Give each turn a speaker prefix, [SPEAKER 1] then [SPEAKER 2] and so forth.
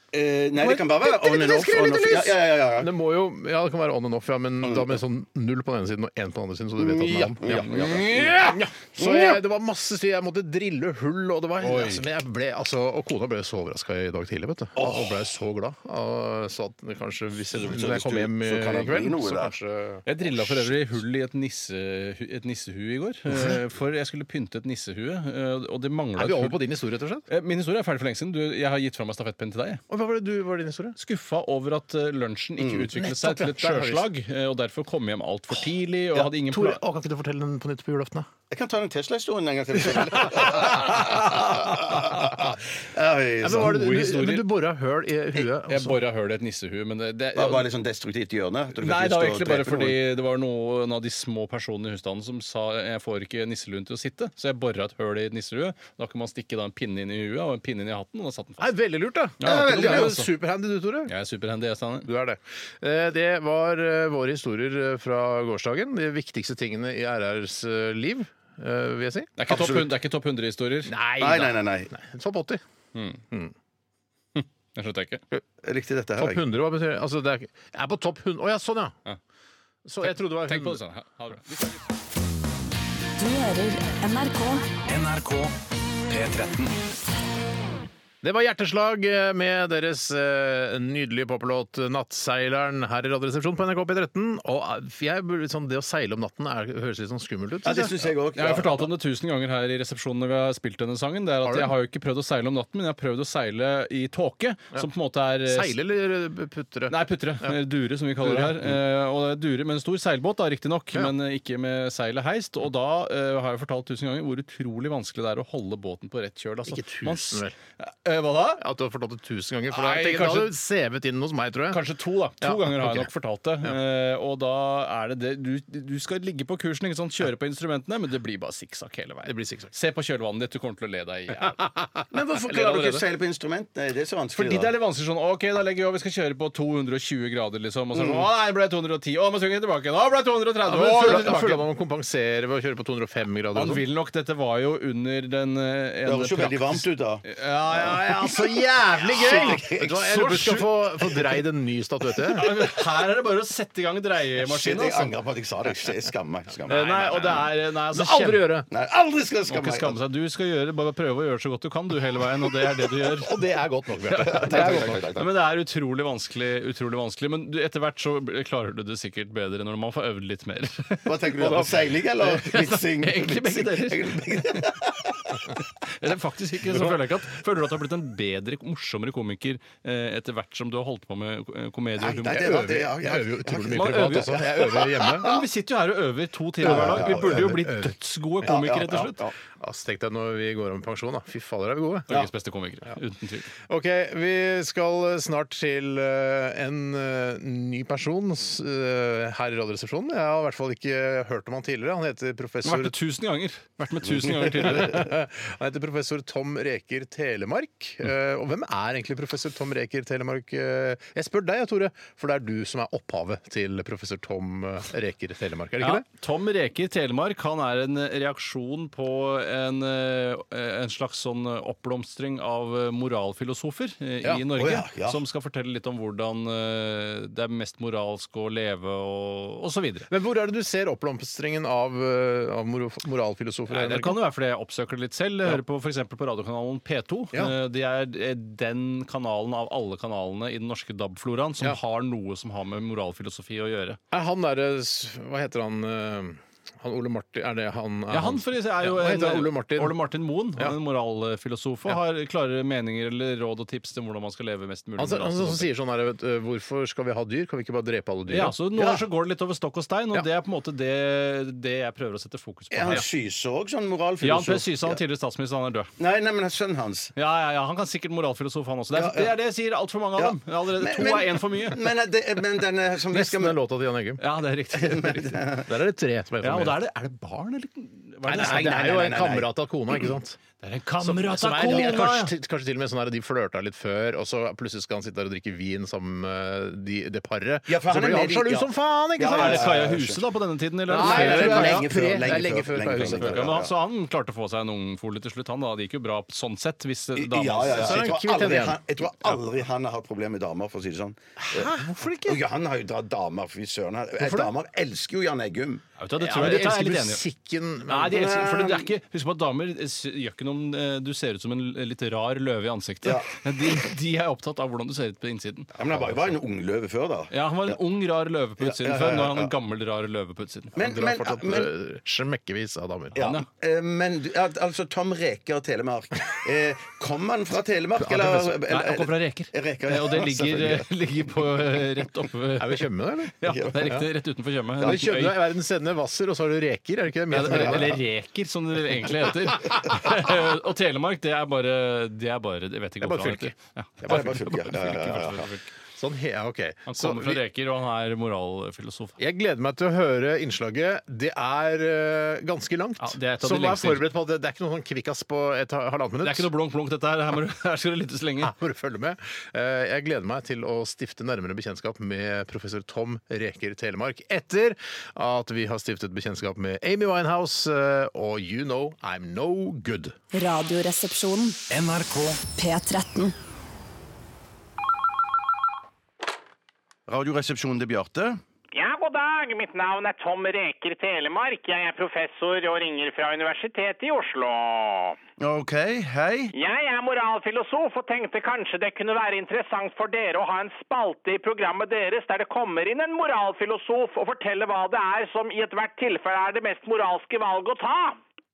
[SPEAKER 1] Eh, Nei, det kan bare være on and off.
[SPEAKER 2] Bitte
[SPEAKER 1] on
[SPEAKER 2] lite
[SPEAKER 1] and off.
[SPEAKER 2] lys!
[SPEAKER 1] Ja, ja, ja, ja.
[SPEAKER 2] Det må jo, ja, det kan være on and off, ja, men da med sånn null på den ene siden og én på den andre siden, så du vet at den er on.
[SPEAKER 1] Ja, ja, ja.
[SPEAKER 2] Ja. Så jeg, det var masse styr. Jeg måtte drille hull, og det var altså, men jeg ble, altså, Og kona ble så overraska i dag tidlig, vet du. Og ble så glad. Og sa at det kanskje hvis jeg, når jeg kommer hjem i
[SPEAKER 1] så kan det bli
[SPEAKER 2] kveld,
[SPEAKER 1] noe
[SPEAKER 2] så
[SPEAKER 1] der.
[SPEAKER 2] kanskje
[SPEAKER 3] Jeg drilla for øvrig hull i et, nisse, et nissehue i går. eh, For jeg skulle pynte et nissehue, eh, og det mangla
[SPEAKER 2] Er vi
[SPEAKER 3] et
[SPEAKER 2] over på
[SPEAKER 3] hull.
[SPEAKER 2] din historie, rett og slett?
[SPEAKER 3] Eh, Min historie er ferdig for lengst siden. Du, jeg har gitt fra meg stafettpinnen til deg. jeg.
[SPEAKER 2] Og hva var det du var din historie?
[SPEAKER 3] skuffa over at eh, lunsjen ikke utviklet
[SPEAKER 2] Nettopp,
[SPEAKER 3] seg til
[SPEAKER 2] ja.
[SPEAKER 3] et
[SPEAKER 2] Der har vi
[SPEAKER 3] sjøslag, eh, og derfor kom hjem altfor tidlig. Og hadde ingen
[SPEAKER 2] Tore,
[SPEAKER 3] plan
[SPEAKER 2] å, kan ikke du fortelle den på nytt på julaften? da?
[SPEAKER 1] Jeg kan ta den Tesla-historien en gang til.
[SPEAKER 2] Ja,
[SPEAKER 1] Oi,
[SPEAKER 2] men, var det,
[SPEAKER 3] gode
[SPEAKER 2] du,
[SPEAKER 3] historier.
[SPEAKER 2] men du bora høl i huet. og
[SPEAKER 3] Jeg
[SPEAKER 2] så-
[SPEAKER 3] bora høl i et nissehue, men det, det
[SPEAKER 1] Det var bare litt sånn destruktivt hjørne. at du fikk
[SPEAKER 3] Nei,
[SPEAKER 1] lyst
[SPEAKER 3] det var
[SPEAKER 1] til å
[SPEAKER 3] egentlig bare
[SPEAKER 1] drepe noen.
[SPEAKER 3] fordi det var noen av de små personene i husstanden som sa jeg får ikke nisseluen til å sitte, så jeg bora et høl i et nisselue. Da kunne man stikke da en pinne inn i huet og en pinne inn i hatten, og da satt den
[SPEAKER 2] Nei,
[SPEAKER 3] fast.
[SPEAKER 2] veldig lurt, da.
[SPEAKER 3] Ja,
[SPEAKER 2] det er
[SPEAKER 3] veldig
[SPEAKER 2] veldig,
[SPEAKER 3] lurt,
[SPEAKER 2] jo
[SPEAKER 3] altså.
[SPEAKER 2] superhandy du, Tore.
[SPEAKER 3] Jeg er superhandy, jeg, Steinar.
[SPEAKER 2] Du er det. Eh, Det var eh, våre historier eh, fra gårsdagen. De viktigste tingene i RRs eh, liv, eh, vil jeg si.
[SPEAKER 3] Det er ikke topp 100 det er ikke topp 100-historier.
[SPEAKER 1] Nei, nei, nei. nei.
[SPEAKER 2] Topp 80.
[SPEAKER 3] Jeg skjønte jeg ikke.
[SPEAKER 1] Jeg likte dette her.
[SPEAKER 2] Topp
[SPEAKER 1] jeg.
[SPEAKER 2] 100, hva betyr det? Altså, det er, ikke- jeg er på topp 100 Å ja, sånn, ja.
[SPEAKER 3] Ja.
[SPEAKER 2] Så jeg trodde det var
[SPEAKER 3] Tenk på
[SPEAKER 2] 100.
[SPEAKER 3] det, sånn. Steinar. Ha det bra.
[SPEAKER 4] Du hører NRK.
[SPEAKER 5] NRK P13.
[SPEAKER 2] Det var hjerteslag eh, med deres eh, nydelige poplåt eh, 'Nattseileren' her i Radioresepsjonen på NRK P13. Og eh, jeg, burde- sånn, det å seile om natten er, høres litt sånn skummelt ut.
[SPEAKER 1] Ja,
[SPEAKER 2] synes
[SPEAKER 1] det
[SPEAKER 2] jeg.
[SPEAKER 1] syns jeg òg.
[SPEAKER 3] Jeg har jo fortalt om det tusen ganger her i resepsjonen når vi har spilt denne sangen. Det er
[SPEAKER 2] Har
[SPEAKER 3] at
[SPEAKER 2] du?
[SPEAKER 3] Jeg har jo ikke prøvd å seile om natten, men jeg har prøvd å seile i tåke. Som på en måte er
[SPEAKER 2] Seile eller eh, puttre?
[SPEAKER 3] Nei, puttre. eller Dure, som vi kaller det her. Eh, Og det er dure med en stor seilbåt, da, riktignok, men eh, ikke med seil og heist. Og da eh, har jeg fortalt tusen ganger hvor utrolig vanskelig det er å holde båten på rett kjøl. Altså,
[SPEAKER 2] Ikke tusen,
[SPEAKER 3] man s-
[SPEAKER 2] vel.
[SPEAKER 3] Eh, Hva da?
[SPEAKER 2] At du har fortalt det tusen ganger? For
[SPEAKER 3] Nei,
[SPEAKER 2] da, tenker, jeg
[SPEAKER 3] kanskje-
[SPEAKER 2] da hadde du sevet inn hos meg, tror jeg.
[SPEAKER 3] Kanskje to, da. To
[SPEAKER 2] Ja,
[SPEAKER 3] ganger har jeg
[SPEAKER 2] ok.
[SPEAKER 3] nok fortalt det. Eh, og da er det det du, du skal ligge på kursen, ikke sant? kjøre på instrumentene, men det blir bare sikksakk hele veien.
[SPEAKER 2] Det blir sikksakk.
[SPEAKER 3] Se på kjølvannet ditt, du kommer til å le deg i hjel.
[SPEAKER 1] Men hvorfor klarer du
[SPEAKER 3] Eller
[SPEAKER 1] ikke
[SPEAKER 3] allerede.
[SPEAKER 1] å seile på instrument? Nei, det er så vanskelig.
[SPEAKER 3] Fordi det
[SPEAKER 1] da.
[SPEAKER 3] er litt vanskelig sånn OK, da legger vi over. Vi skal kjøre på 220 grader, liksom. Og så er det sånn, å nei, det ble 210. Å, men så kan vi tilbake. Å, ble
[SPEAKER 2] Mm.
[SPEAKER 3] 230.
[SPEAKER 2] Ja, men
[SPEAKER 3] å,
[SPEAKER 2] føler,
[SPEAKER 3] ble
[SPEAKER 2] jeg føler
[SPEAKER 3] tilbake.
[SPEAKER 2] man må kompensere ved å kjøre på 205 grader.
[SPEAKER 3] Han
[SPEAKER 2] og sånn.
[SPEAKER 3] vil nok Dette var jo under den eh,
[SPEAKER 1] Det
[SPEAKER 3] en
[SPEAKER 1] høres jo
[SPEAKER 3] prakt-
[SPEAKER 1] veldig varmt ut, da.
[SPEAKER 3] Ja, ja, ja. Så Altså, jævlig gøy!
[SPEAKER 2] Vet du hva, Jeg lurer på om vi skal få, få dreid en ny statuette.
[SPEAKER 3] Ja, men Her er det bare å sette i gang
[SPEAKER 1] Shit, jeg
[SPEAKER 3] dreiemaskinen. Altså. Eh,
[SPEAKER 1] angrer på at jeg sa det. Jeg skammer meg. Skammer
[SPEAKER 3] Nei,
[SPEAKER 1] meg.
[SPEAKER 3] og det er Nei, altså,
[SPEAKER 2] Det skal aldri
[SPEAKER 3] kjempe-
[SPEAKER 2] gjøre.
[SPEAKER 1] Nei, aldri skal jeg
[SPEAKER 3] Må
[SPEAKER 1] skamme
[SPEAKER 3] ikke skamme
[SPEAKER 1] meg.
[SPEAKER 3] seg. Du skal gjøre, bare prøve å gjøre så godt du kan du hele veien, og det er det du gjør.
[SPEAKER 2] Og det er godt nok, Bjarte.
[SPEAKER 1] Takk, takk, takk, takk,
[SPEAKER 3] Ja,
[SPEAKER 1] takk.
[SPEAKER 3] men Det er utrolig vanskelig, utrolig vanskelig men du, etter hvert så b- klarer du det sikkert bedre når man får øvd litt mer.
[SPEAKER 1] Hva tenker du da? Seiling eller vitsing?
[SPEAKER 3] Egentlig begge deler.
[SPEAKER 1] Egentlig begge deler.
[SPEAKER 3] Eller faktisk ikke, så føler jeg ikke at Føler du at du har blitt blitt en bedre, morsommere komiker eh, etter hvert som du har holdt på med eh, komedie og humor?
[SPEAKER 1] nei,
[SPEAKER 2] Jeg
[SPEAKER 1] det var
[SPEAKER 2] øver
[SPEAKER 1] det, ja.
[SPEAKER 2] jeg øver jo utrolig mye
[SPEAKER 3] Man øver
[SPEAKER 2] privat
[SPEAKER 3] jo-
[SPEAKER 2] også. Jeg øver
[SPEAKER 3] Ja,
[SPEAKER 2] hjemme.
[SPEAKER 3] men vi sitter jo her og øver to timer hver dag. Vi burde jo bli dødsgode komikere til slutt.
[SPEAKER 2] Ass, tenk deg når vi går om pensjon, da. Fy fader, er vi gode.
[SPEAKER 3] Norges beste komikere, uten tvil.
[SPEAKER 2] Ok, vi skal snart til eh, en eh, ny person s- eh, her i Radioresepsjonen. Jeg har i hvert fall ikke hørt om han tidligere. Han heter
[SPEAKER 3] Jeg har
[SPEAKER 2] professor
[SPEAKER 3] vært med tusen ganger. Vært med tusen ganger tidligere.
[SPEAKER 2] Han heter professor Tom Reker Telemark. Eh, Og hvem er egentlig professor Tom Reker Telemark? Eh, Jeg spør deg, Tore, for det er du som er opphavet til professor Tom eh, Reker Telemark, er det ikke
[SPEAKER 3] Ja,
[SPEAKER 2] det?
[SPEAKER 3] Tom Reker Telemark han er en reaksjon på en, eh, en slags sånn oppblomstring av eh, moralfilosofer eh,
[SPEAKER 2] Ja,
[SPEAKER 3] i Norge.
[SPEAKER 1] å ja, ja.
[SPEAKER 3] Som skal fortelle litt om hvordan eh, det er mest moralsk å leve og, og så videre.
[SPEAKER 2] Men hvor er det du ser oppblomstringen av, eh, av moro- moralfilosofer?
[SPEAKER 3] Nei,
[SPEAKER 2] her i
[SPEAKER 3] det
[SPEAKER 2] Norge?
[SPEAKER 3] kan jo være fordi jeg oppsøker det litt selv. Jeg hører på f.eks. på radiokanalen P2.
[SPEAKER 2] Ja.
[SPEAKER 3] Eh, Det er eh, den kanalen av alle kanalene i den norske DAB-floraen som
[SPEAKER 2] Ja.
[SPEAKER 3] har noe som har med moralfilosofi å gjøre.
[SPEAKER 2] Er han derre s- Hva heter han eh, Han Ole Martin Er det han? er
[SPEAKER 3] Ja, han for eksempel er jo
[SPEAKER 2] Ja, hva
[SPEAKER 3] en,
[SPEAKER 2] heter han? Ole Martin?
[SPEAKER 3] Ole Martin Moen,
[SPEAKER 2] Ja.
[SPEAKER 3] han er en moralfilosof, og har klare meninger eller råd og tips til hvordan man skal leve mest mulig.
[SPEAKER 2] Han, som- han
[SPEAKER 3] moralsk.
[SPEAKER 2] som sier sånn her vet, du, Hvorfor skal vi ha dyr? Kan vi ikke bare drepe alle dyr?
[SPEAKER 3] ja, så Noen ganger så går det litt over stokk og stein, og
[SPEAKER 2] Ja.
[SPEAKER 3] det er på en måte det, det jeg prøver å sette fokus på.
[SPEAKER 1] Er
[SPEAKER 3] her.
[SPEAKER 1] han
[SPEAKER 3] Ja.
[SPEAKER 1] Syse òg sånn
[SPEAKER 3] Jan P.
[SPEAKER 1] moralfilosof?
[SPEAKER 3] Syse, han er tidligere statsminister, han er død.
[SPEAKER 1] Nei, nei, men sønnen hans.
[SPEAKER 3] Ja, ja, ja, Han kan sikkert moralfilosof, han også. Det er
[SPEAKER 1] Ja, ja.
[SPEAKER 3] det, er det jeg sier altfor mange av
[SPEAKER 1] Ja.
[SPEAKER 3] dem. Allerede
[SPEAKER 1] Men-
[SPEAKER 3] to
[SPEAKER 1] men-
[SPEAKER 3] er én for mye.
[SPEAKER 1] Men, eh, det, men denne som vi skal
[SPEAKER 2] Nesten er låta til Jan Eggum.
[SPEAKER 3] Ja, det er riktig. Det er riktig.
[SPEAKER 2] Der er det tre som er
[SPEAKER 3] Ja, og
[SPEAKER 2] det
[SPEAKER 3] da
[SPEAKER 2] er,
[SPEAKER 3] er, det, er det barn, eller?
[SPEAKER 2] nei,
[SPEAKER 3] Hva er det?
[SPEAKER 2] nei, det er jo
[SPEAKER 1] nei,
[SPEAKER 2] en
[SPEAKER 1] nei, nei.
[SPEAKER 2] kamerat av kona, ikke sant?
[SPEAKER 3] det er en
[SPEAKER 2] Som,
[SPEAKER 3] kamerat
[SPEAKER 2] som
[SPEAKER 3] av
[SPEAKER 2] er,
[SPEAKER 3] kona!
[SPEAKER 2] litt-
[SPEAKER 3] ja.
[SPEAKER 2] kanskje, kanskje til og med sånn her de flørta litt før, og så plutselig skal han sitte der og drikke vin sammen med de, det paret.
[SPEAKER 1] Ja, for
[SPEAKER 2] så
[SPEAKER 1] han er
[SPEAKER 2] blir
[SPEAKER 1] med
[SPEAKER 2] han
[SPEAKER 1] i-
[SPEAKER 2] sjalu
[SPEAKER 1] ja.
[SPEAKER 2] som faen, ikke
[SPEAKER 1] Ja,
[SPEAKER 2] sant?
[SPEAKER 1] ja,
[SPEAKER 3] Er det
[SPEAKER 1] ja,
[SPEAKER 3] Kaja
[SPEAKER 1] ja,
[SPEAKER 3] Huse, da, på denne tiden? Eller?
[SPEAKER 2] Nei, det er
[SPEAKER 1] Lenge før,
[SPEAKER 2] lenge før,
[SPEAKER 1] lenge
[SPEAKER 2] det er lenge
[SPEAKER 1] før,
[SPEAKER 2] før
[SPEAKER 1] lenge
[SPEAKER 2] Kaja
[SPEAKER 1] før,
[SPEAKER 2] Husen.
[SPEAKER 1] lenge
[SPEAKER 3] Ja, men
[SPEAKER 1] ja,
[SPEAKER 3] han,
[SPEAKER 1] ja.
[SPEAKER 3] så han klarte å få seg en ungfole til slutt, han da. Det gikk jo bra sånn sett, hvis dama
[SPEAKER 1] Ja, ja, ja.
[SPEAKER 2] Så er
[SPEAKER 1] Jeg,
[SPEAKER 2] han
[SPEAKER 1] tror
[SPEAKER 2] kvitt
[SPEAKER 1] aldri
[SPEAKER 2] igjen.
[SPEAKER 1] han, jeg tror aldri han har hatt problemer med damer, for å si det sånn. Hæ? Hvorfor ikke? Ja, han har jo dratt damer, fy søren. Han- Damer elsker jo Jan Eggum.
[SPEAKER 3] Ja, vet du, det
[SPEAKER 2] Ja,
[SPEAKER 3] tror
[SPEAKER 2] men
[SPEAKER 3] jeg,
[SPEAKER 2] de
[SPEAKER 3] dette er jeg
[SPEAKER 2] elsker
[SPEAKER 3] litt enig i.
[SPEAKER 2] musikken. men-
[SPEAKER 3] Nei, de elsker, for det er ikke, Husk på at damer eh, s- gjør ikke noe om eh, du ser ut som en l- litt rar løve i ansiktet. De, de er opptatt av hvordan du ser ut på innsiden.
[SPEAKER 1] Ja, men han var jo bare en ungløve før, da.
[SPEAKER 3] Ja, Han var en ung, rar løve på utsiden
[SPEAKER 1] ja, ja,
[SPEAKER 3] før. Nå er han
[SPEAKER 1] ja.
[SPEAKER 3] en gammel, rar løve på utsiden.
[SPEAKER 1] Men,
[SPEAKER 2] Drar
[SPEAKER 1] men,
[SPEAKER 2] fortsatt
[SPEAKER 1] men,
[SPEAKER 2] eh, smekkevis av damer.
[SPEAKER 1] ja.
[SPEAKER 3] han,
[SPEAKER 1] Eh, men du- al- altså, Tom Reker av Telemark. Eh, Kom han fra Telemark, eller?
[SPEAKER 3] Nei, han kom fra Reker.
[SPEAKER 1] Reker,
[SPEAKER 3] Eh,
[SPEAKER 1] ja,
[SPEAKER 3] Og det ligger,
[SPEAKER 1] selvfølgelig.
[SPEAKER 3] eh, ligger på eh, rett oppe ved-
[SPEAKER 2] Er vi Tjøme, da, eller?
[SPEAKER 3] Ja, det er riktig, rett utenfor Tjøme. En
[SPEAKER 2] Ja,
[SPEAKER 3] liten øy.
[SPEAKER 2] Tjøme er verdens sendende vasser, og så har du reker, er det ikke det?
[SPEAKER 3] Ja,
[SPEAKER 2] Mer-
[SPEAKER 3] det- Eller reker, som det egentlig heter. og Telemark, det er bare Det er bare, jeg vet ikke
[SPEAKER 2] bare
[SPEAKER 3] hvorfor han
[SPEAKER 2] fylke.
[SPEAKER 3] heter- Ja.
[SPEAKER 1] Ja, det er bare fylke, ja, ja, ja, ja, ja.
[SPEAKER 2] Sånn, he- ja, ok.
[SPEAKER 3] Han
[SPEAKER 2] Så
[SPEAKER 3] kommer fra
[SPEAKER 2] vi-
[SPEAKER 3] reker, og han er moralfilosof.
[SPEAKER 2] Jeg gleder meg til å høre innslaget. Det er eh, ganske langt.
[SPEAKER 3] Ja, det er et av de
[SPEAKER 2] så vær
[SPEAKER 3] lengste.
[SPEAKER 2] forberedt på at det, det er ikke noe sånn kvikkas på et ha- halvannet minutt.
[SPEAKER 3] Det er ikke noe blunk-blunk, dette her. Her, må du, her skal det lyttes lenge.
[SPEAKER 2] Her må du følge med. Eh, Jeg gleder meg til å stifte nærmere bekjentskap med professor Tom Reker Telemark etter at vi har stiftet bekjentskap med Amy Winehouse eh, og You Know I'm No Good.
[SPEAKER 4] Radioresepsjonen.
[SPEAKER 5] NRK
[SPEAKER 4] P13.
[SPEAKER 1] Radioresepsjonen til Bjarte.
[SPEAKER 6] Ja, god dag. Mitt navn er Tom Reker Telemark. Jeg er professor og ringer fra Universitetet i Oslo.
[SPEAKER 1] OK, hei.
[SPEAKER 6] Jeg er moralfilosof og tenkte kanskje det kunne være interessant for dere å ha en spalte i programmet deres der det kommer inn en moralfilosof og forteller hva det er som i ethvert tilfelle er det mest moralske valget å ta.